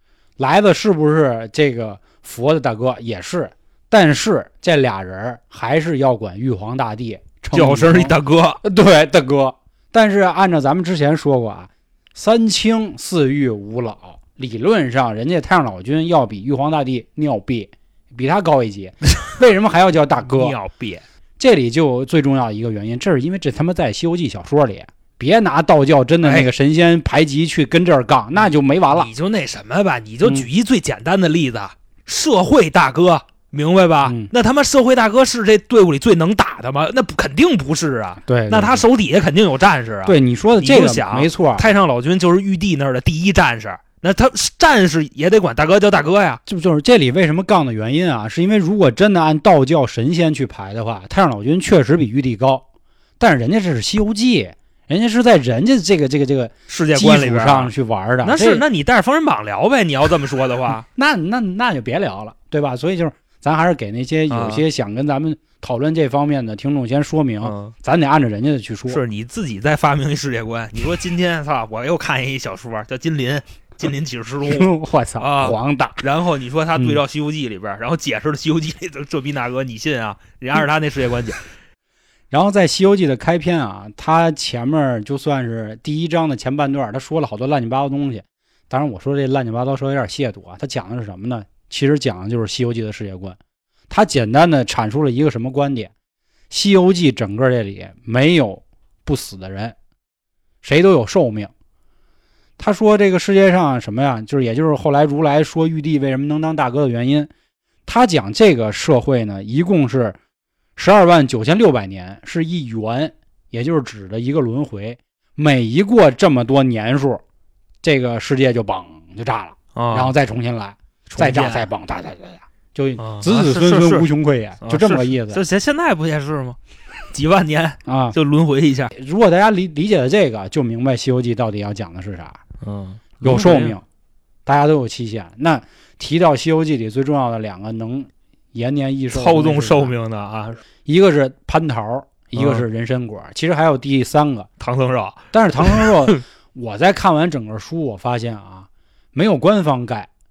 来的是不是这个佛的大哥？也是。但是这俩人儿还是要管玉皇大帝称叫声一大大哥， 对大哥。但是按照咱们之前说过啊，三清四御五老，理论上人家太上老君要比玉皇大帝尿憋，比他高一级，为什么还要叫大哥？尿憋，这里就最重要的一个原因，这是因为这他妈在《西游记》小说里，别拿道教真的那个神仙排级去跟这儿杠，那就没完了。你就那什么吧，你就嗯举一最简单的例子，社会大哥。”明白吧？嗯那他妈社会大哥是这队伍里最能打的吗？那不肯定不是啊。对，那他手底下肯定有战士啊。，对你说的这你个就想没错，太上老君就是玉帝那儿的第一战士，那他战士也得管大哥叫大哥呀。就就是这里为什么杠的原因啊，是因为如果真的按道教神仙去排的话，太上老君确实比玉帝高，但是人家这是《西游记》，人家是在人家这个这个这个世界基观里础边上啊，去玩的，那这啊是那你带着封神榜聊呗。你要这么说 的话，那那那就别聊了，对吧？所以就是咱还是给那些有啊些想跟咱们讨论这方面的听众先说明，嗯，咱得按照人家的去说。，是你自己再发明一世界观。你说今天操，我又看一小说叫《金鳞》，《金鳞启示录》我操，啊黄大然后你说他对照《西游记》里边，然后解释了《西游记》里的这逼那个，你信啊？人家是他那世界观解，然后在《西游记》的开篇啊，他前面就算是第一章的前半段，他说了好多乱七八糟东西。当然，我说这乱七八糟稍微有点亵渎啊。他讲的是什么呢？其实讲的就是《西游记》的世界观。他简单的阐述了一个什么观点：《西游记》整个这里没有不死的人，谁都有寿命。他说这个世界上什么呀？就是也就是后来如来说玉帝为什么能当大哥的原因。他讲这个社会呢，一共是十二万九千六百年是一元，也就是指的一个轮回。每一过这么多年数，这个世界就嘣就炸了，啊然后再重新来，再炸再吧。嘣，哒哒哒哒，就啊子子是孙是是啊孙无穷匮也，就这么个意思这现现在不也是吗？ 几万年啊。就轮回一下，如果大家理理解了这个，就明白《西游记》到底要讲的是啥。嗯，有寿命，大家都有期限。那提到《西游记》里最重要的两个能延年益寿的操纵寿那是啥，命的啊，一个是蟠桃，一个是人参果，其实还有第三个，唐僧肉但是唐僧肉， 我在看完整个书，我发现啊，没有官方盖，